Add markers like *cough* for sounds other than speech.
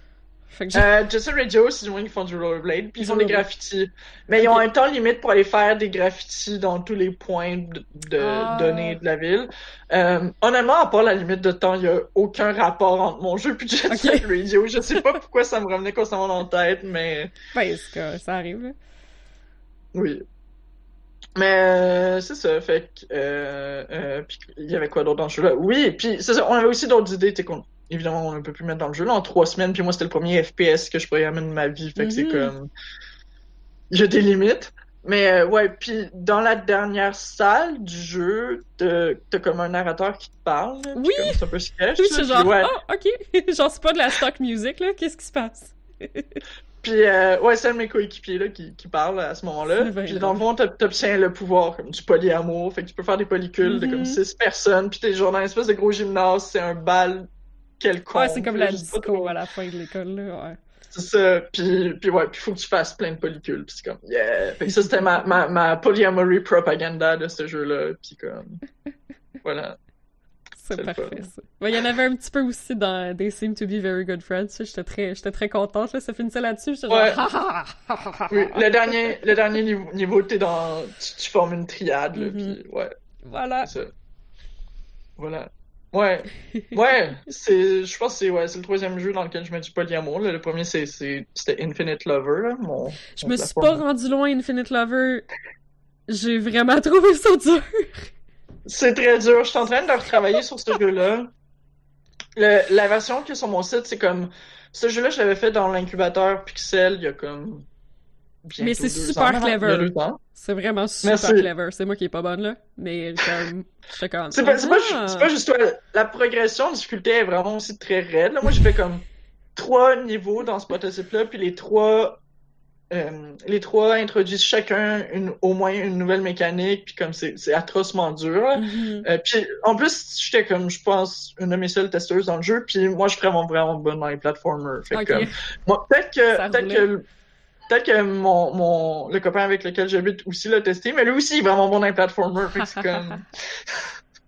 Fait que. Euh, du monde qui font du rollerblade, puis ils font des graffitis. Mais ils ont un temps limite pour aller faire des graffitis dans tous les points de, de Ah. données de la ville. Euh, honnêtement, à part la limite de temps, il y a aucun rapport entre mon jeu puis Jet Ok. Set Radio. Je sais pas pourquoi ça me revenait constamment dans la tête, mais Ben, c'est que ça arrive, oui. Mais euh, c'est ça, fait que euh, euh, puis il y avait quoi d'autre dans ce jeu-là? Oui, puis c'est ça, on avait aussi d'autres idées, sais, qu'on évidemment on ne peut plus mettre dans le jeu là en trois semaines, puis moi c'était le premier FPS que je programmais de ma vie, fait que c'est Mhm. comme il y a des limites. Mais euh, ouais, puis dans la dernière salle du jeu, t'as comme un narrateur qui te parle. Oui! C'est un peu sketch. Oui, c'est genre, ouais. oh, ok. *laughs* genre, c'est pas de la stock music, là. Qu'est-ce qui se passe? *laughs* Puis, euh, ouais, c'est un de mes coéquipiers là, qui, qui parle à ce moment-là. *laughs* Bien Puis, dans le fond, t'ob- t'obtiens le pouvoir comme du polyamour. Fait que tu peux faire des polycules de Mhm. comme six personnes. Puis, t'es genre dans une espèce de gros gymnase. C'est un bal quelconque. Ouais, c'est comme la disco à la fin de l'école, là. Ouais. C'est ça. Puis, puis ouais, puis faut que tu fasses plein de polycules. Puis c'est comme, yeah. Que ça, c'était ma, ma, ma polyamory propaganda de ce jeu-là. Puis comme, *laughs* voilà. C'est parfait, ça. Ouais, il y en avait un petit peu aussi dans They Seem to Be Very Good Friends. J'étais très, j'étais très contente, là. Ça finissait là-dessus. J'étais genre, Ouais. ha, ha, ha, ha, ha, Oui, le dernier, le dernier niveau, niveau t'es dans, tu, tu formes une triade, là. Mhm. Puis, ouais. Voilà. Voilà. Ouais. *laughs* Ouais. C'est, je pense que c'est, ouais, c'est le troisième jeu dans lequel je mets du polyamour. là. Le premier, c'était Infinite Lover, là, mon, Je mon me suis pas rendu loin Infinite Lover. J'ai vraiment trouvé ça dur. C'est très dur. Je suis en train de retravailler sur ce *laughs* jeu-là. Le, la version qui est sur mon site, c'est comme, ce jeu-là, je l'avais fait dans l'incubateur Pixel il y a comme, Mais c'est super clever. Ans. C'est vraiment super Merci. clever. C'est moi qui est pas bonne, là. Mais comme, j'étais comme. C'est pas, c'est pas, ah. c'est pas juste toi. La progression de difficulté est vraiment aussi très raide. Là, moi, j'ai fait comme trois niveaux dans ce prototype-là, puis les trois, euh, les trois introduisent chacun une, au moins une nouvelle mécanique, puis comme c'est, atrocement dur. Mhm. Euh, puis en plus, j'étais comme, je pense, une de mes seules testeuses dans le jeu, puis moi, je suis vraiment, vraiment bonne dans les platformers. Fait que, Ok. comme, moi, peut-être que, peut-être que, peut-être que mon, mon, le copain avec lequel j'habite aussi l'a testé, mais lui aussi, il est vraiment bon dans les platformers. Fait que c'est comme,